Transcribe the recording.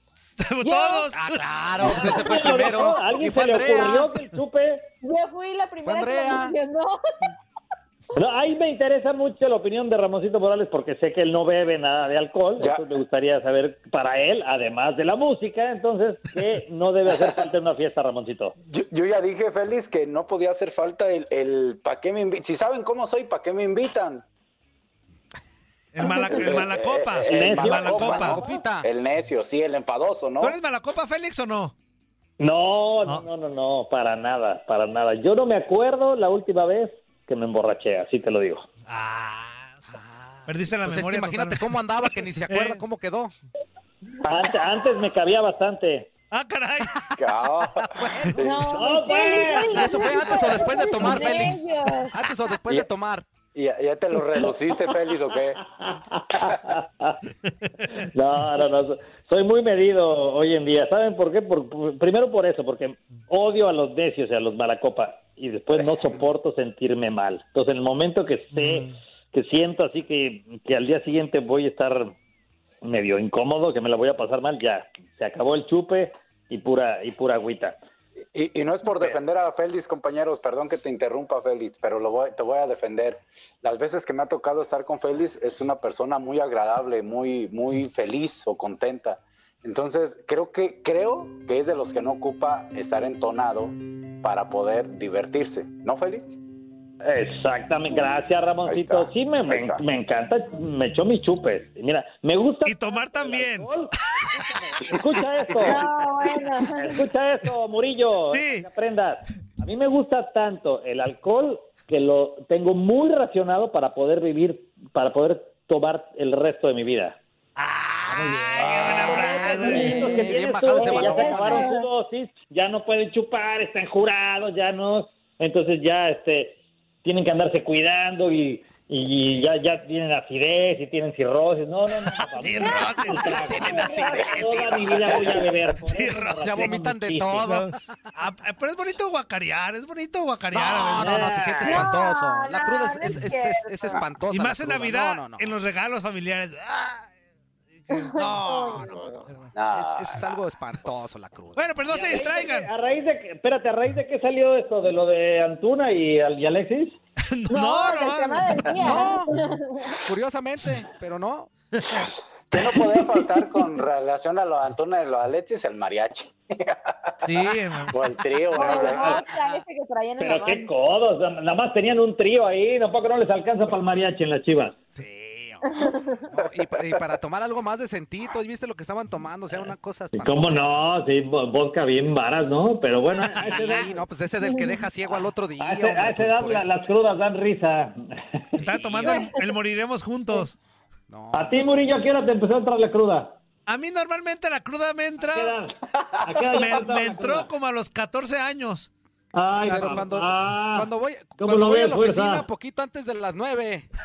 Todos. Ah, claro, ese fue el ¿Alguien lo primero. dijo? ¿A Y alguien fue se le Andrea. ocurrió que el chupe? Yo fui la primera que lo Andrea. mencionó. No, ahí me interesa mucho la opinión de Ramoncito Morales porque sé que él no bebe nada de alcohol. Ya. Entonces me gustaría saber para él, además de la música, entonces, ¿qué no debe hacer falta en una fiesta, Ramoncito? Yo, yo ya dije, Félix, que no podía hacer falta el, el ¿para qué me invitan? Si saben cómo soy, ¿para qué me invitan? El, mala, el malacopa. El El necio. malacopa. Copita. El necio, sí, el enfadoso, ¿no? ¿Tú eres malacopa, Félix, o no? No, No. no, no, no, no, para nada, para nada. Yo no me acuerdo la última vez que me emborraché, así te lo digo. Ah, perdiste la Pues es que memoria. imagínate totalmente. cómo andaba, que ni se acuerda Eh. cómo quedó. Antes, antes me cabía bastante. Ah, caray. Ah, No, No, mi Félix, pues. Félix, ¿Eso fue no antes o después de seas tomar, Félix? nervios. Antes o después de tomar. ¿y ya, ya te lo reluciste, Félix, ¿o qué? No, no, no. Soy muy medido hoy en día. ¿Saben por qué? Por- por- primero por eso, porque odio a los necios y a los malacopa. Y después no soporto sentirme mal. Entonces, en el momento que sé, que siento así que, que al día siguiente voy a estar medio incómodo, que me la voy a pasar mal, ya. Se acabó el chupe y pura, y pura agüita. Y, y no es por defender a Félix, compañeros, perdón que te interrumpa, Félix, pero lo voy- te voy a defender. Las veces que me ha tocado estar con Félix, es una persona muy agradable, muy, muy feliz o contenta. Entonces, creo que, creo que es de los que no ocupa estar entonado para poder divertirse, ¿no, Félix? Exactamente, gracias Ramoncito. Ahí está, Sí, me, ahí me, está. me encanta, me echó mis chupes. Y Mira, me gusta. Y tomar también. Alcohol. Escúchame, Escucha esto. No, bueno. Escucha esto, Murillo. Sí. que aprendas. A mí me gusta tanto el alcohol que lo tengo muy racionado para poder vivir, para poder tomar el resto de mi vida. Ah, Ay, qué buena frase. Eso que Eh, bien tienes bajado tú, ese que ya balón, se acabaron ¿no? su dosis, ya no pueden chupar, están jurados, ya no. Entonces ya este tienen que andarse cuidando y, y ya, ya tienen acidez y tienen cirrosis. No, no, no. Cirrosis, tienen acidez, Toda mi vida voy a beber. por eso, Cirrosis. Ya razón, vomitan de sí, sí. todo. Ah, pero es bonito guacarear, es bonito guacarear. a No, veces. no, no, se siente No, espantoso. La no, cruda no es, es es, es, cierto. es espantosa. Y la más en cruda. Navidad, No, no, no. en los regalos familiares. Ah. No, no, no. Nah. Es, es algo espantoso la cruda. Bueno, pero no se distraigan. A raíz de que, espérate, a raíz de qué salió esto de lo de Antuna y, y Alexis. No, no, del tema del día. No, curiosamente, pero no. Que no podía faltar con relación a los Antunes y los Alexis? El mariachi Sí, mam. o el trío. Por ¿no? el vodka ese que traían en la Pero qué mano. codos, nada más tenían un trío ahí, tampoco no les alcanza para el mariachi en las chivas. sí. No, y, pa- y para tomar algo más de sentito, ¿viste lo que estaban tomando? O sea, una cosa Sí, espantosa. ¿Cómo no? Sí, vo- vodka bien varas, ¿no? Pero bueno, a esa edad, Sí, no, pues ese del que deja ciego al otro día. a esa- a hombre, esa pues, edad por la- eso. las crudas dan risa. Está tomando el, el moriremos juntos. No. A ti, Murillo, ¿a qué hora te empezó a entrar la cruda? A mí normalmente la cruda me entra. ¿A qué edad? ¿A qué edad ya te Me, me entraba la entró cruda? como a los 14 años. Ay, Pero papá. cuando, cuando voy, Ah, ¿Cómo cuando no voy a ves la fuerza? oficina, poquito antes de las nueve.